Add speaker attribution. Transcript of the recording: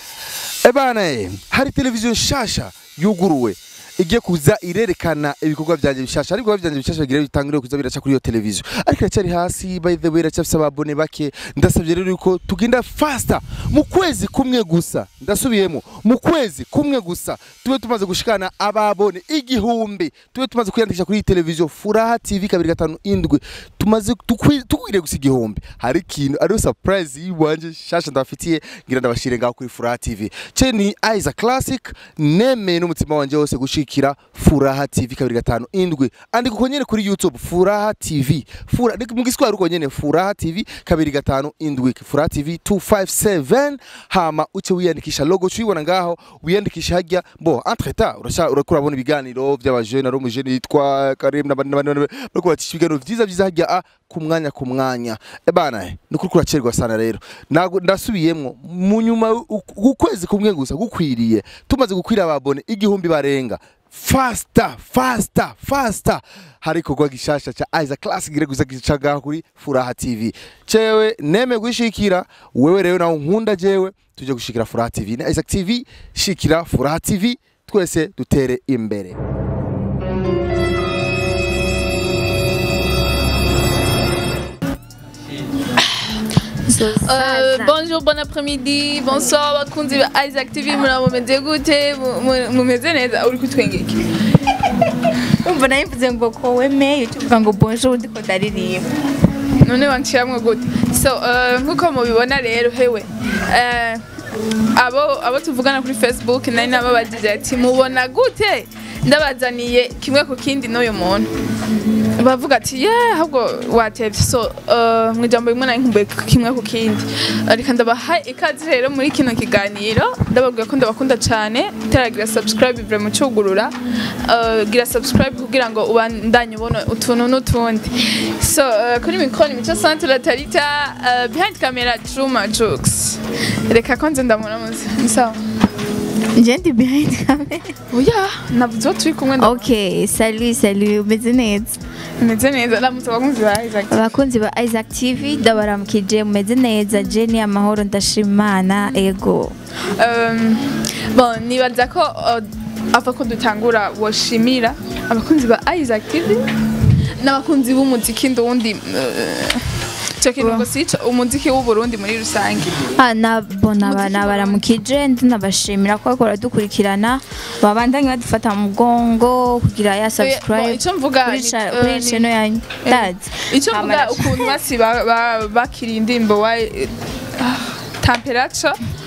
Speaker 1: Ebana eh, hari televiziyo nshasha yuguruwe. Igiye kuza irerekana ibikorwa byanjye bishasha. Ariko ibikorwa byanjye bishasha bigira bitangire kuza biraca kuri iyo televiziyo. Ariko iracyari hasi by the way iracyafise ababone bake. Ndasabye rero yuko tugenda faster mu kwezi kumwe gusa. Ndasubiyemo mu kwezi kumwe gusa tube tumaze gushikana ababone igihumbi. Tube tumaze kwiyandikisha kuri iyi televiziyo. Furaha tv kabiri gatanu indwi. Tumaze tukwi- tukwiriye gusa igihumbi. Hari ikintu ariyo surprise yiwanje shasha ndabafitiye ngira ndabashire ngaho kuri furaha tv ce ni Isaac Classic nemeye n'umutima wanje wose gushikira furaha tv kabiri gatanu indwi. Andika uko nyene kuri youtube furaha tv Fura, mu giswahili uko nyene furaha tv kabiri gatanu indwi. Furaha tv 257 hama uce wiyandikisha logo cuyibona ngaho wiyandikisha hajya bo entre temps urasha urakura abona ibiganiro by'abajene ari umujene yitwa Karim n'abandi n'abandi bariko bacisha ibiganiro vyiza vyiza hajya a ku mwanya ku mwanya. Ebana ni ukuri kuracerwa sana rero. Nago- ndasubiyemwo mu nyuma ukwezi kumwe gusa gukwiriye tumaze gukwira ababone igihumbi barenga. Fasta fasta fasta hari ikorwa gishasha ca Isaac Classic gire guza gicaga kuri Furaha TV cewe neme gushikira wewe rero nawe nkunda jewe tuje gushikira Furaha TV na Isaac TV shikira Furaha TV twese dutere imbere.
Speaker 2: Euh, bonjour, bon après-midi, bonsoir bakunzi ba Isaac TV murabo mumeze gute Mu- mu- mumeze neza uri kutwengeka
Speaker 3: umva na yo mvuze ngo ko wemeye uvuga ngo bonjour ndiko ndaririmba
Speaker 2: none wanshiramwe gute so nk'uko mubibona rero hewe abo abo tuvugana kuri facebook nari nababajije ati mubona gute ndabazaniye kimwe ku kindi n'uyu muntu. Bavuga ati ye ahubwo watevye so uh, mu ijambo rimwe nari nkumbuye kimwe ku kindi. Reka ndabaha ikaze rero muri kino kiganiro. Ndababwira ko ndabakunda cyane. Teragira subscribe vure mu cugurura uh, gira subscribe kugira ngo ubandanye ubona utuntu n'utundi. So uh, kuri mikoro mico la tarita behind camera Juma Jux reka ko nze ndamuramutse ni sawa.
Speaker 3: Nje ndi behind camera
Speaker 2: oya ko turi kumwe nda-
Speaker 3: ok salut salut. Umeze neza
Speaker 2: meze neza ndamutse abakunzi ba Isaac.
Speaker 3: Abakunzi ba Isaac TV ndabaramukije mumeze neza Jenny amahoro ndashima Imana ego.
Speaker 2: Um, bon nibaza ko ava ko dutangura woshimira abakunzi ba Isaac TV n'abakunzi b'umuziki ndundi uh, icyo kintu ngo si ico umuziki w'u Burundi muri rusange.
Speaker 3: Ah, nabona
Speaker 2: Umuziki
Speaker 3: nabaramukije ndinabashimira ko baradukurikirana babandanye badufata mu mugongo kugira ya subscribe
Speaker 2: icyo mvuga
Speaker 3: kuri
Speaker 2: eh,
Speaker 3: channel yanyu
Speaker 2: Eh,
Speaker 3: dads
Speaker 2: icyo mvuga ukuntu basi ba- ba- bakiri indirimbo wa ah, temperature